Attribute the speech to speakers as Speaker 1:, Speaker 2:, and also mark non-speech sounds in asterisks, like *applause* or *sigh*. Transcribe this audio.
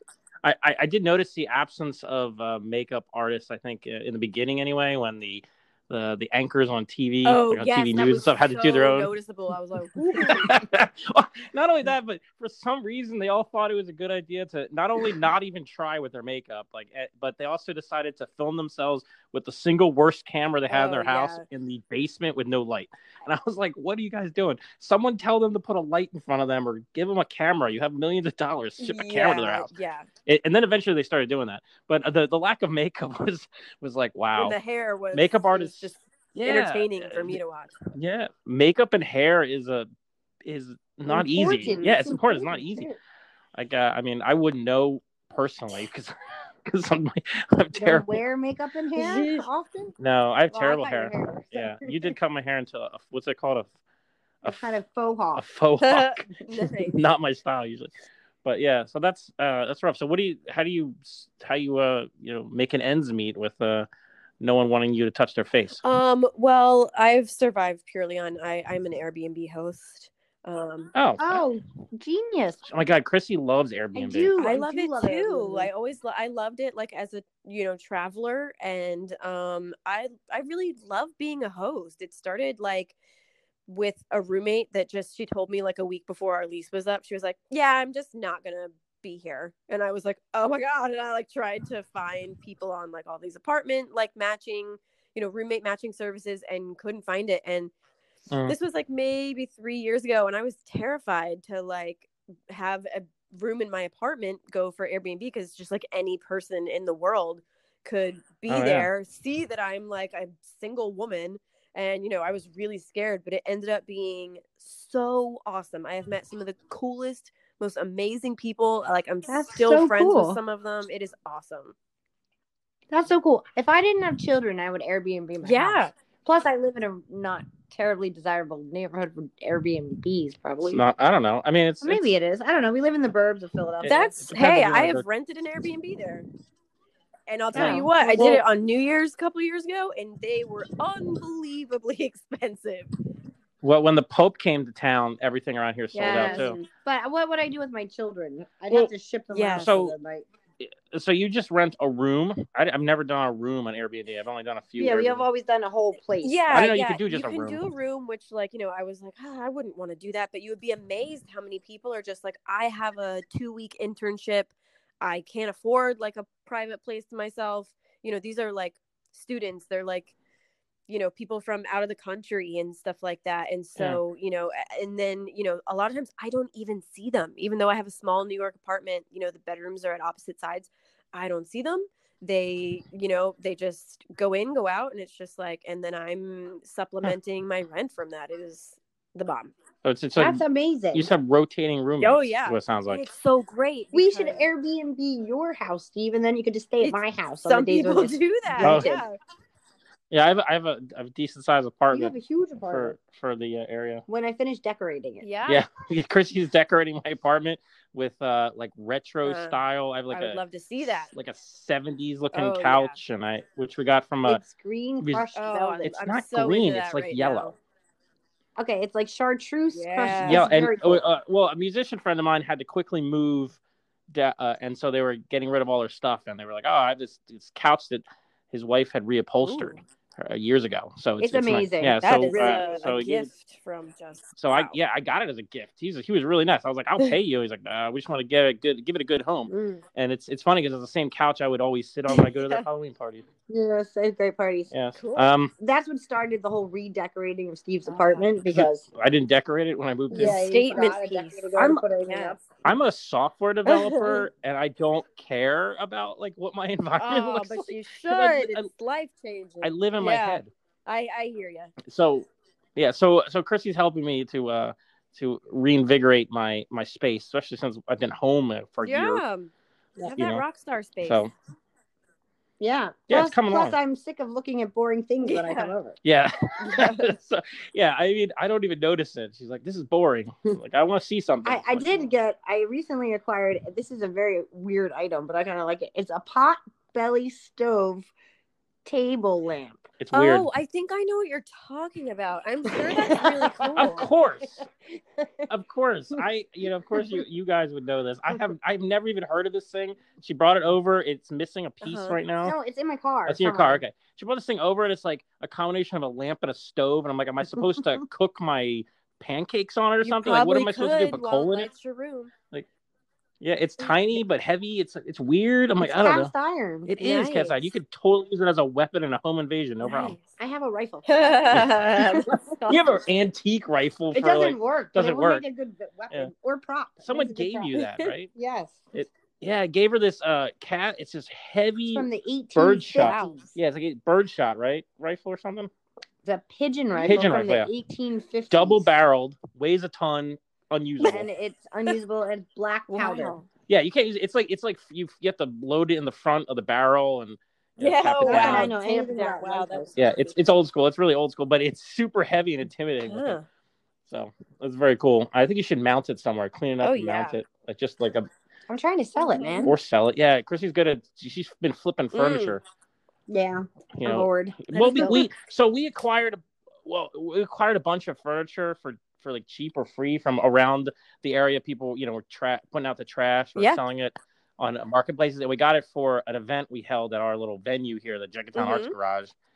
Speaker 1: I, I, I did notice the absence of uh, makeup artists. I think uh, in the beginning, anyway, when the the the anchors on TV,
Speaker 2: Oh,
Speaker 1: like on
Speaker 2: yes,
Speaker 1: TV
Speaker 2: that
Speaker 1: news and
Speaker 2: was
Speaker 1: stuff, had to do their
Speaker 2: so
Speaker 1: own.
Speaker 2: Noticeable. I was
Speaker 1: *laughs*
Speaker 2: like,
Speaker 1: Well, not only that, but for some reason they all thought it was a good idea to not only not even try with their makeup, like, eh, but they also decided to film themselves with the single worst camera they have in
Speaker 2: Oh,
Speaker 1: their house
Speaker 2: yeah.
Speaker 1: in the basement with no light. And I was like, "What are you guys doing? Someone tell them to put a light in front of them, or give them a camera. You have millions of dollars. Ship a camera to their
Speaker 2: yeah,
Speaker 1: house."
Speaker 2: Yeah.
Speaker 1: It, and then eventually they started doing that. But the the lack of makeup *laughs* was was like,
Speaker 2: And
Speaker 1: "Wow,
Speaker 2: the hair was
Speaker 1: Makeup
Speaker 2: was
Speaker 1: artists-
Speaker 2: just
Speaker 1: Yeah. Uh,
Speaker 2: entertaining for me to watch.
Speaker 1: yeah, makeup and hair is a is not easy.
Speaker 3: Important.
Speaker 1: Yeah, it's important. It's not easy. Like, uh, I mean, I wouldn't know personally *laughs* because because I'm, I'm
Speaker 3: You don't
Speaker 1: terrible.
Speaker 3: wear makeup and hair often.
Speaker 1: No, I have
Speaker 3: Well, I
Speaker 1: terrible
Speaker 3: thought your
Speaker 1: hair.
Speaker 3: was-
Speaker 1: Yeah, you did cut my hair into a, what's it called a a,
Speaker 3: a
Speaker 1: f-
Speaker 3: kind of faux
Speaker 1: a
Speaker 3: hawk. *laughs*
Speaker 1: faux hawk.
Speaker 2: Nice.
Speaker 1: *laughs* not my style usually. But yeah, so that's uh that's rough. So what do you how do you s- how you uh you know make an ends meet with uh no one wanting you to touch their face?
Speaker 2: Um, well, I've survived purely on I, I'm an Airbnb host. Um
Speaker 1: Oh,
Speaker 3: Oh, genius!
Speaker 1: Oh my god, Chrissy loves Airbnb.
Speaker 3: I do.
Speaker 2: I love
Speaker 3: do
Speaker 2: it Mm-hmm. too.
Speaker 3: Airbnb.
Speaker 2: I always lo- I loved it like as a you know traveler, and um, I I really love being a host. It started like with a roommate that just she told me like a week before our lease was up. She was like, "Yeah, I'm just not gonna be here," and I was like, "Oh my god!" And I like tried to find people on like all these apartment like matching you know roommate matching services and couldn't find it and
Speaker 1: Mm.
Speaker 2: this was like maybe three years ago and i was terrified to like have a room in my apartment go for airbnb because just like any person in the world could be
Speaker 1: Oh, yeah.
Speaker 2: there see that i'm like a single woman and you know i was really scared but it ended up being so awesome i have met some of the coolest most amazing people like i'm
Speaker 3: That's
Speaker 2: still
Speaker 3: so
Speaker 2: friends
Speaker 3: cool.
Speaker 2: with some of them it is awesome
Speaker 3: That's so cool. If I didn't have children, I would Airbnb my house. Plus, I live in a not terribly desirable neighborhood for Airbnbs, probably.
Speaker 1: It's not I don't know. I mean it's
Speaker 3: Or Maybe it is. I don't know. We live in the burbs of Philadelphia.
Speaker 2: That's
Speaker 1: It depends
Speaker 2: hey,
Speaker 1: on who
Speaker 2: I
Speaker 1: you
Speaker 2: have
Speaker 1: are.
Speaker 2: rented an Airbnb there. And I'll tell
Speaker 3: Yeah.
Speaker 2: you what, I
Speaker 1: Well-
Speaker 2: did it on New Year's a couple years ago and they were unbelievably *laughs* expensive.
Speaker 1: well when the Pope came to town, everything around here sold
Speaker 3: Yes.
Speaker 1: out too.
Speaker 3: But what would I do with my children? I'd
Speaker 1: Well,
Speaker 3: have to ship them
Speaker 2: yeah.
Speaker 3: out.
Speaker 1: So-
Speaker 3: So, them, like,
Speaker 1: So you just rent a room. I, have never done a room on Airbnb. I've only done a few.
Speaker 3: yeah, we have
Speaker 1: Airbnb.
Speaker 3: always done a whole place.
Speaker 2: Yeah,
Speaker 1: I didn't know you
Speaker 2: yeah.
Speaker 1: could do just a
Speaker 2: can
Speaker 1: room.
Speaker 2: do a room, which like, you know, I was like, "Ah, I wouldn't want to do that, but you would be amazed how many people are just like, I have a two week internship. I can't afford like a private place to myself. You know, these are like students. They're like, you know, people from out of the country and stuff like that. And so, you know, a- and then, you know, a lot of times I don't even see them, even though I have a small New York apartment, you know, the bedrooms are at opposite sides. I don't see them. They, you know, they just go in, go out, and it's just like, and then I'm supplementing my rent from that. It is the bomb.
Speaker 1: So it's, it's like
Speaker 3: That's amazing.
Speaker 1: you said rotating roommates.
Speaker 2: Oh, yeah.
Speaker 1: is what it sounds
Speaker 2: And
Speaker 1: like.
Speaker 2: it's so great.
Speaker 3: we should
Speaker 2: because
Speaker 3: Airbnb your house, Steve, and then you could just stay at
Speaker 2: It's-
Speaker 3: my house. on
Speaker 2: Some
Speaker 3: the days when
Speaker 2: people
Speaker 3: it's-
Speaker 2: do that.
Speaker 1: Oh.
Speaker 2: Yeah.
Speaker 1: Yeah, I have, I have a, a decent
Speaker 3: You have
Speaker 1: sized
Speaker 3: a
Speaker 1: apartment
Speaker 3: huge
Speaker 1: for
Speaker 3: apartment.
Speaker 1: for the uh, area. *laughs*
Speaker 3: When I finish decorating it,
Speaker 2: *laughs* Yeah.
Speaker 1: Yeah, Chrissy's decorating my apartment with uh like retro
Speaker 2: Uh,
Speaker 1: style. I have like
Speaker 2: I would
Speaker 1: a
Speaker 2: love to see that.
Speaker 1: like a seventies looking
Speaker 2: Oh, yeah.
Speaker 1: couch, and I which we got from uh, a
Speaker 3: it's green
Speaker 1: we-
Speaker 3: crushed
Speaker 2: Oh,
Speaker 3: velvet.
Speaker 1: it's
Speaker 2: I'm
Speaker 1: not
Speaker 2: so into
Speaker 1: green,
Speaker 2: that
Speaker 1: it's like
Speaker 2: right
Speaker 1: yellow.
Speaker 2: now.
Speaker 3: okay, it's like chartreuse
Speaker 2: Yeah.
Speaker 3: crushed.
Speaker 1: yeah,
Speaker 3: It's
Speaker 1: and
Speaker 3: very
Speaker 1: oh,
Speaker 3: cool.
Speaker 1: uh, well, a musician friend of mine had to quickly move, da- uh, and so they were getting rid of all their stuff, and they were like, "Oh, I have this, this couch that his wife had reupholstered uh, years ago." So it's,
Speaker 3: It's
Speaker 1: nice.
Speaker 3: amazing.
Speaker 1: Yeah,
Speaker 2: That
Speaker 1: so
Speaker 2: is
Speaker 1: uh,
Speaker 2: a,
Speaker 1: so
Speaker 2: a
Speaker 1: you-
Speaker 2: gift from just.
Speaker 1: So I
Speaker 2: wow.
Speaker 1: yeah I got it as a gift. He's he was really nice. I
Speaker 2: *laughs*
Speaker 1: was like I'll pay you. He's like nah, we just want to get a good give it a good home.
Speaker 2: Mm.
Speaker 1: And it's it's funny because it's the same couch I would always sit on when I go
Speaker 2: *laughs*
Speaker 1: to their
Speaker 2: Yeah.
Speaker 1: Halloween party.
Speaker 3: yeah, so great parties.
Speaker 1: Yeah.
Speaker 2: Cool.
Speaker 1: Um,
Speaker 3: That's what started the whole redecorating of Steve's
Speaker 2: Ah.
Speaker 3: apartment because
Speaker 1: I didn't decorate it when I moved in.
Speaker 2: Yeah. statement piece.
Speaker 3: I'm
Speaker 2: I'm-
Speaker 3: put everything
Speaker 1: *laughs*
Speaker 2: yeah.
Speaker 3: up.
Speaker 1: I'm a
Speaker 2: *laughs*
Speaker 1: software developer and I don't care about like what my *laughs* environment
Speaker 2: Oh,
Speaker 1: looks
Speaker 2: but
Speaker 1: like.
Speaker 2: you
Speaker 1: 'Cause *laughs* I-
Speaker 2: should.
Speaker 1: I-
Speaker 2: It's life changing.
Speaker 1: I live in my
Speaker 2: Yeah.
Speaker 1: head.
Speaker 2: I, I hear you.
Speaker 1: So yeah, so so Chrissy's helping me to uh to reinvigorate my my space, especially since I've been home for a year.
Speaker 2: Yeah.
Speaker 3: Yeah.
Speaker 2: Have
Speaker 1: You
Speaker 2: that
Speaker 1: know,
Speaker 2: rock star space.
Speaker 1: So
Speaker 3: Yeah.
Speaker 1: Yeah, it's
Speaker 3: plus,
Speaker 1: coming
Speaker 3: plus
Speaker 1: along.
Speaker 3: I'm sick of looking at boring things when I
Speaker 2: Yeah.
Speaker 3: come over.
Speaker 1: Yeah. *laughs* so, yeah, I mean, I don't even notice it. She's like, this is boring. Like, I want to see something.
Speaker 3: I, I
Speaker 1: Like,
Speaker 3: did get I recently acquired this is a very weird item, but I kinda like it. It's a pot belly stove table lamp.
Speaker 1: It's weird.
Speaker 2: Oh, I think I know what you're talking about. I'm
Speaker 1: *laughs*
Speaker 2: sure that's really cool. *laughs*
Speaker 1: Of course. Of course, I you know of course you you guys would know this. I have I've never even heard of this thing. She brought it over. It's missing a piece
Speaker 2: Uh-huh.
Speaker 1: right now.
Speaker 3: No, it's in my car.
Speaker 1: Oh. That's in your
Speaker 3: Come
Speaker 1: car.
Speaker 3: on.
Speaker 1: Okay. She brought this thing over, and it's like a combination of a lamp and a stove. And I'm like, am I supposed
Speaker 3: *laughs*
Speaker 1: to cook my pancakes on it or
Speaker 2: You
Speaker 1: something? Like, what am
Speaker 2: probably
Speaker 1: I supposed to do?
Speaker 2: could
Speaker 1: Put
Speaker 2: while
Speaker 1: coal in it?
Speaker 2: lights your room.
Speaker 1: Yeah, it's tiny but heavy. It's it's weird. I'm like, I don't know.
Speaker 3: Cast iron.
Speaker 1: It is cast iron. You
Speaker 2: Nice.
Speaker 1: could totally use it as a weapon in a home invasion. No problem.
Speaker 2: Nice. *laughs*
Speaker 3: I have a rifle. *laughs*
Speaker 2: That's
Speaker 1: *laughs* You have an
Speaker 2: awesome.
Speaker 1: antique rifle
Speaker 3: It
Speaker 1: for
Speaker 3: doesn't
Speaker 1: like
Speaker 3: work. but
Speaker 1: doesn't
Speaker 3: it would
Speaker 1: work.
Speaker 3: Make a good ve- weapon or prop. It
Speaker 1: someone
Speaker 3: is a good
Speaker 1: gave
Speaker 3: prop.
Speaker 1: you that,
Speaker 3: *laughs*
Speaker 1: right?
Speaker 3: Yes.
Speaker 1: It- yeah, I gave her this uh cat. It's this
Speaker 3: It's
Speaker 1: heavy.
Speaker 3: from the 1850s.
Speaker 1: bird shot. Yeah, it's like a bird shot, right? Rifle or something.
Speaker 3: The pigeon rifle
Speaker 1: Pigeon
Speaker 3: from
Speaker 1: rifle,
Speaker 3: the 1850s.
Speaker 1: Double barreled, weighs a ton, unusable.
Speaker 3: And it's unusable and it's black powder.
Speaker 2: Wow.
Speaker 1: Yeah, you can't use it. It's like it's like you you have to load it in the front of the barrel and you know,
Speaker 2: Yeah,
Speaker 1: tap it
Speaker 2: wow.
Speaker 3: Yeah, I
Speaker 1: down.
Speaker 3: know
Speaker 2: Tape
Speaker 3: anything
Speaker 2: that.
Speaker 3: about
Speaker 2: Wow,
Speaker 3: rifles.
Speaker 2: that's
Speaker 1: Yeah, it's it's old school. It's really old school, but it's super heavy and intimidating. looking.
Speaker 2: Huh.
Speaker 1: So that's very cool. I think you should mount it somewhere, clean it up,
Speaker 2: Oh,
Speaker 1: and mount
Speaker 2: yeah.
Speaker 1: it like just like a
Speaker 3: I'm trying to sell it, man.
Speaker 1: or sell it. Yeah, Chrissy's good at she- she's been flipping
Speaker 2: Mm.
Speaker 1: furniture.
Speaker 3: Yeah,
Speaker 1: You
Speaker 3: I'm
Speaker 1: know,
Speaker 3: bored.
Speaker 1: well, we,
Speaker 2: dope.
Speaker 1: we so we acquired a well we acquired a bunch of furniture for for like cheap or free from around the area people you know were tra- putting out the trash or
Speaker 2: Yeah.
Speaker 1: selling it on marketplaces and we got it for an event we held at our little venue here the Jenkintown Arts
Speaker 2: Mhm.
Speaker 1: Garage